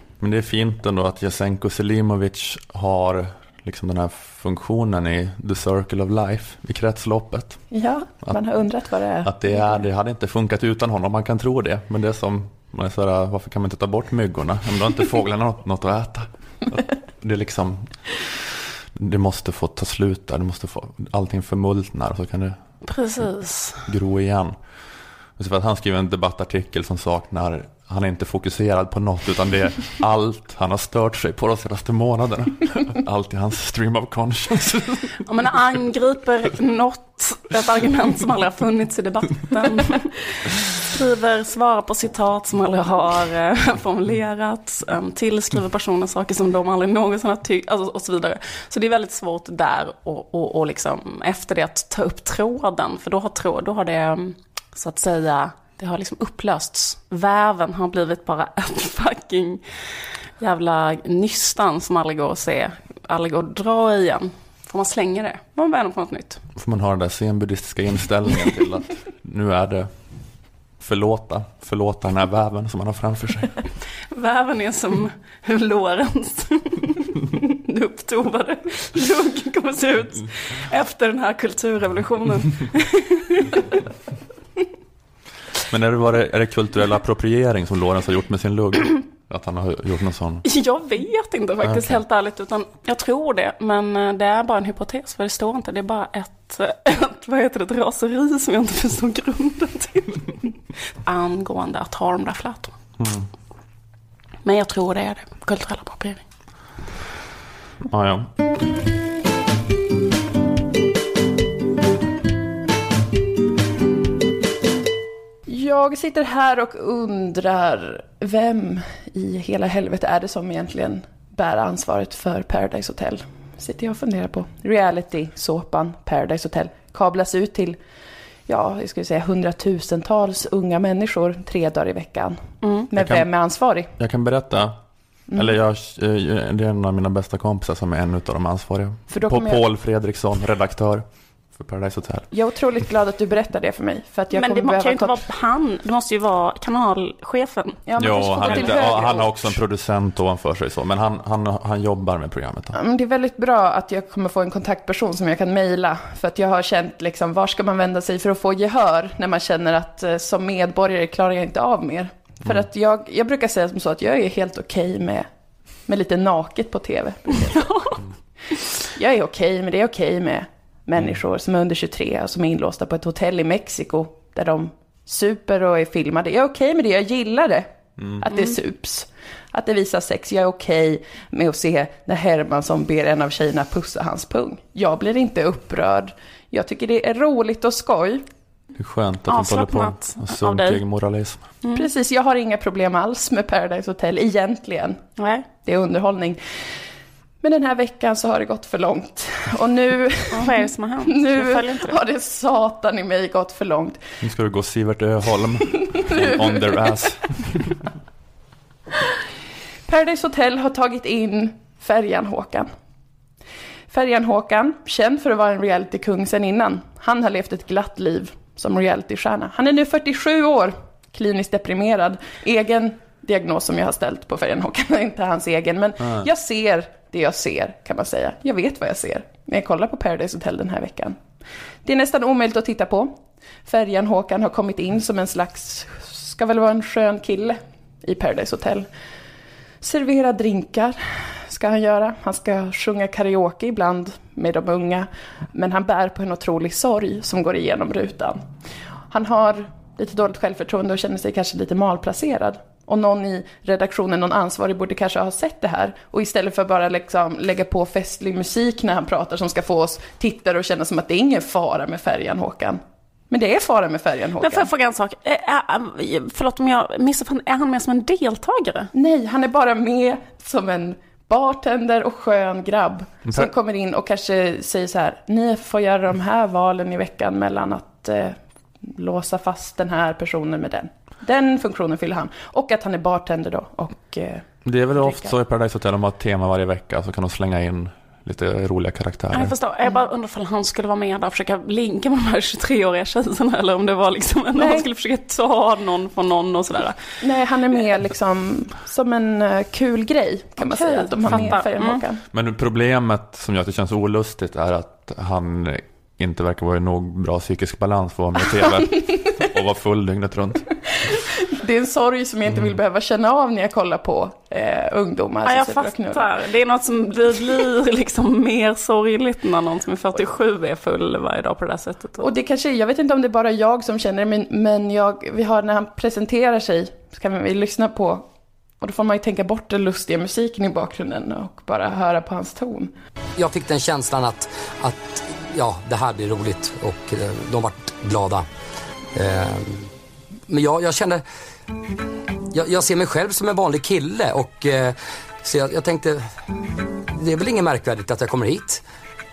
men det är fint ändå att Jasenko Selimovic har liksom den här funktionen i The Circle of Life, i kretsloppet. Ja, man har undrat vad det är. Att det, är, det hade inte funkat utan honom, man kan tro det. Men det är som, man är så här, varför kan man inte ta bort myggorna? Om då har inte fåglarna något, något att äta. Att Det är liksom, det måste få ta slut där, det måste få, allting förmultnar och så kan det Precis. gro igen. Och så för att han skriver en debattartikel som saknar, han är inte fokuserad på något utan det är allt han har stört sig på de senaste månaderna. Allt i hans stream of conscience. Om man angriper något, ett argument som aldrig har funnits i debatten. Skriver, svarar på citat som aldrig har eh, formulerats. Um, tillskriver personer saker som de aldrig någonsin har tyckt, alltså, och så vidare. Så det är väldigt svårt där och, och, och liksom efter det att ta upp tråden. För då har, tråd, då har det, um, så att säga, det har liksom upplösts. Väven har blivit bara ett fucking jävla nystan som aldrig går att se, aldrig går att dra igen. Får man slänga det? Man börjar på något nytt. Får man ha den där zen-buddhistiska inställningen till att nu är det förlåta, förlåta den här väven som man har framför sig. Väven är som Lorentz upptovade lugg kommer se ut efter den här kulturrevolutionen. Men är det, var det, är det kulturell appropriering som Lorenz har gjort med sin lugg? Att han har gjort någon sån? Jag vet inte faktiskt Okej. helt ärligt, utan jag tror det. Men eh, det är bara en hypotes, för det står inte. Det är bara ett, ett vad heter det, ett raseri som jag inte förstår grunden till. Angående att ha de där flätorna. Men jag tror det är det, kulturell appropriering. Ja, ja. Jag sitter här och undrar vem i hela helvete är det som egentligen bär ansvaret för Paradise Hotel? Sitter jag och funderar på. Reality-såpan Paradise Hotel kablas ut till ja, jag skulle säga hundratusentals unga människor tre dagar i veckan. Men Jag kan- vem är ansvarig? Jag kan berätta. Mm. Eller jag, eh, det är en av mina bästa kompisar som är en av de ansvariga. Kommer jag- Paul Fredriksson, redaktör för Paradise Hotel. Jag är otroligt glad att du berättar det för mig. För att jag Men det kan ju inte kort- vara han, det måste ju vara kanalchefen. Ja, Jo, han, inte, han har också en producent ovanför sig så, men han, han, han jobbar med programmet. Men Det är väldigt bra att jag kommer få en kontaktperson som jag kan mejla. För att jag har känt liksom, var ska man vända sig för att få gehör när man känner att eh, som medborgare klarar jag inte av mer. För att jag, jag brukar säga som så att jag är helt okej med, med lite naket på tv. jag är okej, men det är okej med människor som är under 23 och som är inlåsta på ett hotell i Mexiko där de super och är filmade. Jag är okej med det, jag gillar det. Att det sups. Att det visas sex. Jag är okej med att se när Hermansson ber en av tjejerna pussa hans pung. Jag blir inte upprörd. Jag tycker det är roligt och skoj. Det är skönt att du inte håller på och sunkig moralism. Precis, jag har inga problem alls med Paradise Hotel egentligen. Nej. Det är underhållning. Men den här veckan så har det gått för långt. Och nu, Vad är det som har hänt? nu har det satan i mig gått för långt. Nu ska du gå Sivert Öholm on, their ass. Paradise Hotel har tagit in Färjan-Håkan. Färjan-Håkan, känd för att vara en reality-kung sen innan. Han har levt ett glatt liv som realitystjärna. Han är nu 47 år, kliniskt deprimerad. Egen diagnos som jag har ställt på Färjan-Håkan är inte hans egen, men jag ser det jag ser, kan man säga. Jag vet vad jag ser när jag kollar på Paradise Hotel den här veckan. Det är nästan omöjligt att titta på. Färjan-Håkan har kommit in som en slags, ska väl vara en skön kille i Paradise Hotel. Servera drinkar ska han göra. Han ska sjunga karaoke ibland med de unga. Men han bär på en otrolig sorg som går igenom rutan. Han har lite dåligt självförtroende och känner sig kanske lite malplacerad. Och någon i redaktionen, någon ansvarig, borde kanske ha sett det här. Och istället för bara liksom lägga på festlig musik när han pratar som ska få oss tittare att känna som att det är ingen fara med färjan Håkan. Men det är fara med färjan Håkan. Men får jag fråga en sak? Förlåt om jag missar, är han med som en deltagare? Nej, han är bara med som en bartender och skön grabb som Per- kommer in och kanske säger så här, ni får göra de här valen i veckan mellan att eh, låsa fast den här personen med den. Den funktionen fyller han. Och att han är bartender då. Och, eh, Det är väl Dricka. ofta så i Paradise Hotel, de har ett tema varje vecka så kan de slänga in lite roliga karaktärer. Jag förstår. Jag bara undrar om han skulle vara med där och försöka linka med de här 23-åriga tjejerna eller om det var liksom en, han skulle försöka ta någon från någon och sådär. nej, han är med liksom som en eh, kul grej kan man säga. Att de har med Mm. Men problemet som gör att det känns olustigt är att han inte verkar vara i nog bra psykisk balans för att vara med i tv och vara full dygnet runt. Det är en sorg som jag inte vill behöva känna av när jag kollar på eh, ungdomar. Ja, jag fattar. Det är något som blir, blir liksom mer sorgligt när någon som är 47 är full varje dag på det där sättet. Och det kanske, jag vet inte om det är bara jag som känner det, men, men jag, vi har när han presenterar sig, så kan vi lyssna på, och då får man ju tänka bort den lustiga musiken i bakgrunden och bara höra på hans ton. Jag fick den känslan att, att ja, det här blir roligt och eh, de vart glada. Eh, men jag, jag kände, jag, jag ser mig själv som en vanlig kille och eh, så jag, jag tänkte, det är väl inget märkvärdigt att jag kommer hit.